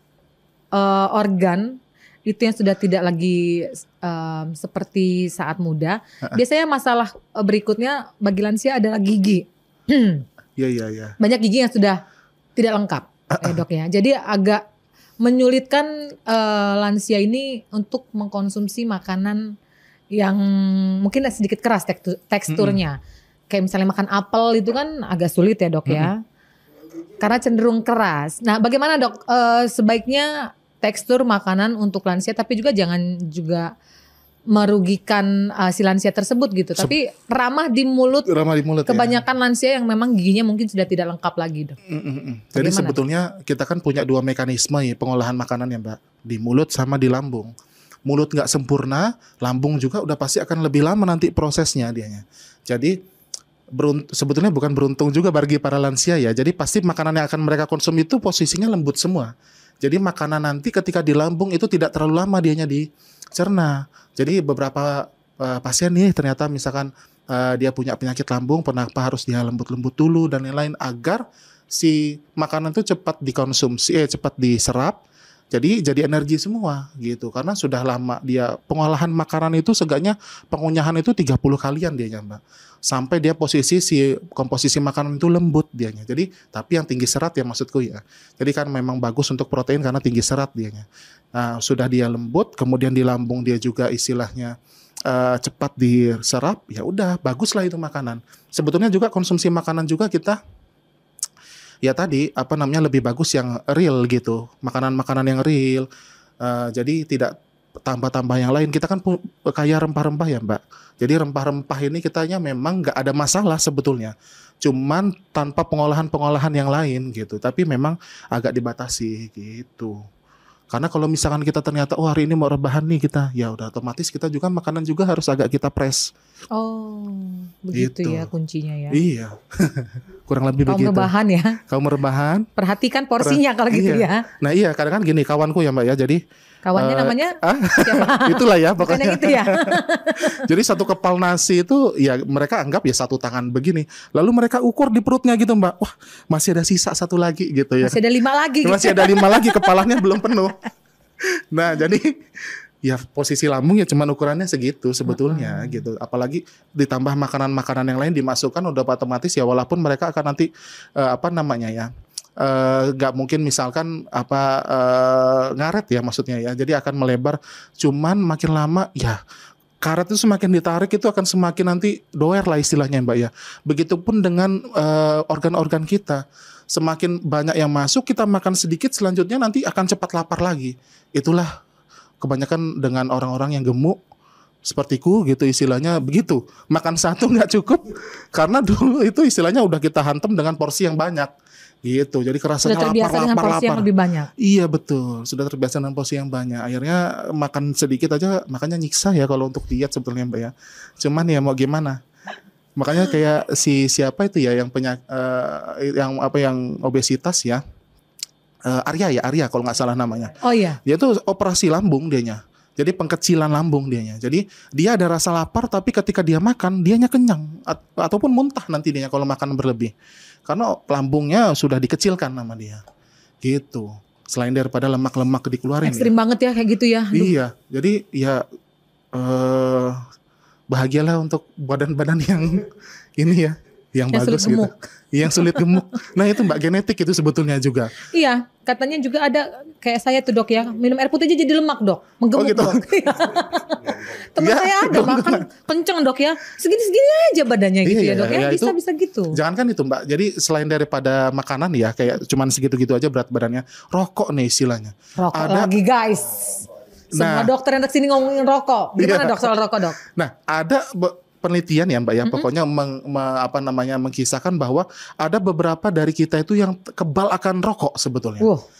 eh, organ itu yang sudah tidak lagi em, seperti saat muda, biasanya masalah eh, berikutnya bagi lansia adalah gigi. Iya iya iya. Banyak gigi yang sudah tidak lengkap, ya dok ya. Jadi agak menyulitkan eh, lansia ini untuk mengkonsumsi makanan yang mungkin sedikit keras teksturnya. Kayak misalnya makan apel itu kan agak sulit ya dok ya. Karena cenderung keras. Nah bagaimana dok Eh, sebaiknya tekstur makanan untuk lansia tapi juga jangan juga merugikan eh, si lansia tersebut gitu. Sep- Tapi ramah di mulut Ramah di mulut ya. kebanyakan lansia yang memang giginya mungkin sudah tidak lengkap lagi dok. Mm, mm, mm. Jadi Bagaimana? sebetulnya kita kan punya dua mekanisme ya pengolahan makanan ya Mbak. Di mulut sama di lambung. Mulut nggak sempurna, lambung juga udah pasti akan lebih lama nanti prosesnya dianya. Jadi berunt- sebetulnya bukan beruntung juga bagi para lansia ya. Jadi pasti makanan yang akan mereka konsum itu posisinya lembut semua. Jadi makanan nanti ketika di lambung itu tidak terlalu lama dianya dicerna. Jadi beberapa eh, pasien nih ternyata misalkan eh, dia punya penyakit lambung, kenapa harus dia lembut-lembut dulu dan lain-lain agar si makanan itu cepat dikonsumsi, eh cepat diserap. Jadi jadi energi semua gitu karena sudah lama dia pengolahan makanan itu seenggaknya pengunyahan itu 30 kalian dia Mbak. Sampai dia posisi si komposisi makanan itu lembut dianya. Jadi tapi yang tinggi serat ya maksudku ya. Jadi kan memang bagus untuk protein karena tinggi serat dianya. Nah, sudah dia lembut, kemudian di lambung dia juga istilahnya eh, cepat diserap, ya udah baguslah itu makanan. Sebetulnya juga konsumsi makanan juga kita ya tadi apa namanya lebih bagus yang real gitu, makanan-makanan yang real. Eh, jadi tidak tambah-tambah yang lain. Kita kan kaya rempah-rempah ya Mbak. Jadi rempah-rempah ini kitanya memang nggak ada masalah sebetulnya. Cuman tanpa pengolahan-pengolahan yang lain gitu. Tapi memang agak dibatasi gitu. Karena kalau misalkan kita ternyata oh hari ini mau rebahan nih kita, ya udah otomatis kita juga makanan juga harus agak kita press. Oh, begitu Gitu. ya kuncinya ya. Iya. Kurang lebih Kaum begitu. rebahan ya. Kaum rebahan. Perhatikan porsinya kalau gitu Iya. ya. Nah iya kadang kan gini kawanku ya Mbak ya. Jadi Kawannya Eh, namanya ah, siapa? itulah ya pokoknya. itu ya. Jadi satu kepal nasi itu ya mereka anggap ya satu tangan begini. Lalu mereka ukur di perutnya gitu Mbak. Wah masih ada sisa satu lagi gitu ya. Masih ada lima lagi. gitu. Masih ada lima lagi kepalanya belum penuh. Nah jadi ya posisi lambung ya cuman ukurannya segitu sebetulnya gitu. Apalagi ditambah makanan-makanan yang lain dimasukkan udah otomatis ya walaupun mereka akan nanti eh, apa namanya ya eh, nggak mungkin misalkan apa eh, ngaret ya maksudnya ya. Jadi akan melebar cuman makin lama ya karet itu semakin ditarik itu akan semakin nanti doer lah istilahnya Mbak ya. Begitupun dengan organ-organ kita. Semakin banyak yang masuk kita makan sedikit selanjutnya nanti akan cepat lapar lagi. Itulah kebanyakan dengan orang-orang yang gemuk sepertiku gitu istilahnya begitu. Makan satu nggak cukup karena dulu itu istilahnya udah kita hantam dengan porsi yang banyak gitu. Jadi Sudah terbiasa lapar, dengan lapar, porsi yang lapar. lebih banyak. Iya betul, sudah terbiasa dengan porsi yang banyak. Akhirnya makan sedikit aja, makanya nyiksa ya kalau untuk diet sebetulnya mbak ya. Cuman ya mau gimana? Makanya kayak si siapa itu ya yang penyak, eh, yang apa yang obesitas ya, Eh, Arya ya Arya kalau nggak salah namanya. Oh iya. Dia tuh operasi lambung dianya. Jadi pengkecilan lambung dianya. Jadi dia ada rasa lapar tapi ketika dia makan dianya kenyang At- ataupun muntah nanti dianya kalau makan berlebih. Karena lambungnya sudah dikecilkan nama dia. Gitu. Selain daripada lemak-lemak dikeluarin. ya. Ekstrim banget ya kayak gitu ya. Aduh. Iya. Jadi ya eh bahagialah untuk badan-badan yang ini ya, yang, Yang bagus gitu. gemuk. Yang sulit gemuk. Nah, itu Mbak genetik itu sebetulnya juga. Iya, katanya juga ada kayak saya tuh dok ya, minum air putih aja jadi lemak dok, menggemuk Oh, gitu. dok. Temen Ya, saya ada makan kenceng dok ya, segini-segini aja badannya gitu Iya, ya dok ya, ya, bisa itu- bisa gitu. Jangan kan itu Mbak. Jadi selain daripada makanan ya kayak cuman segitu-gitu aja berat badannya, rokok nih istilahnya. Rokok ada- lagi guys. Semua Nah. dokter yang ke sini ngomongin rokok. Gimana Iya. dok soal rokok dok? Nah, ada penelitian ya Mbak ya, pokoknya meng- me- apa namanya mengkisahkan bahwa ada beberapa dari kita itu yang kebal akan rokok sebetulnya. Wah,